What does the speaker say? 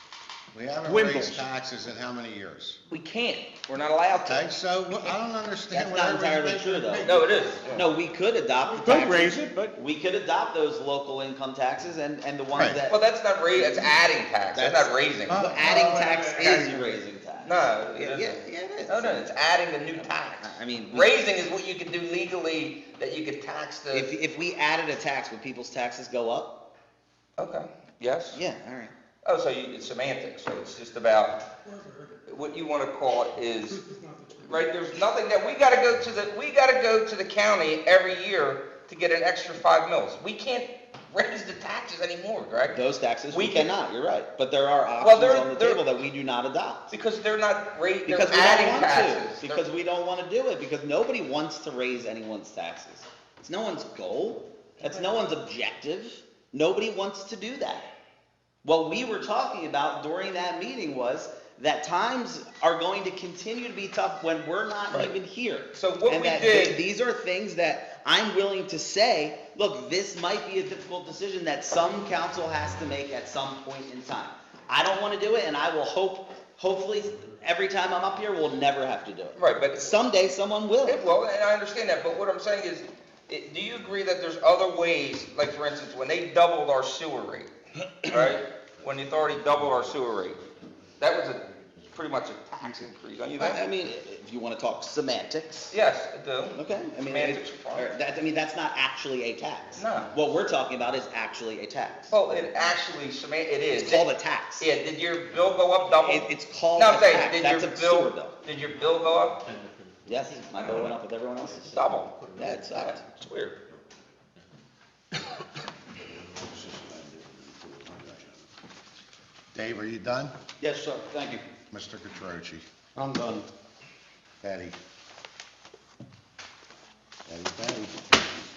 We haven't Wimbles. raised taxes in how many years? We can't, we're not allowed Okay, to. so what- I don't That's understand. what not everybody's entirely true, making- No, it is. No, we could adopt the could taxes. raise it, but- We could adopt those local income taxes and, and the ones Right. that, Well, that's not ra, that's adding tax, that's not raising. Huh? No, but adding tax is wait, wait. raising tax. yeah, yeah, it is. no, no, it's adding the new tax. I- I mean, we- Raising is what you can do legally, that you can tax If, the, if we added a tax, would people's taxes go up? okay, yes? Yeah, all right. Oh, so you, it's semantics, so it's just about, what you wanna call it is, right, there's nothing that, we gotta go to the, we gotta go to the county every year to get an extra five mils. We can't raise the taxes anymore, Greg, Those taxes, We we can- cannot, you're right. But there are Well, options there- on the there- table that we do not adopt. because they're not rate, they're Because we don't adding want taxes. to, They're- because we don't wanna do it, because nobody wants to raise anyone's taxes. It's no one's goal, that's no one's objective, nobody wants to do that. What we were talking about during that meeting was that times are going to continue to be tough when we're not even here. So what And we that did- th- These are things that I'm willing to say, look, this might be a difficult decision that some council has to make at some point in time. I don't wanna do it, and I will hope, hopefully, every time I'm up here, we'll never have to do it. Right, but- Someday, someone will. Okay, Well, and I understand that, but what I'm saying is, it- do you agree that there's other ways, like for instance, when they doubled our sewer rate, right? When the authority doubled our sewer rate, that was a, pretty much a tax increase, don't you I, I think? mean, if you wanna talk semantics, Yes, it do. okay, I mean, Semantics it- are or fine. that, I mean, that's not actually a tax. No. What we're talking about is actually a tax. Well, it actually, sema- it is. It's called a tax. Yeah, did your bill go up double? It- it's called No, I'm a saying, tax. did That's your a sewer bill. Did your bill go up Yes, my bill went up with everyone else's. double? Yeah, it sucked. It's weird. Dave, are you done? Yes, sir, thank you. Mr. Catroci, I'm done. Eddie. Eddie,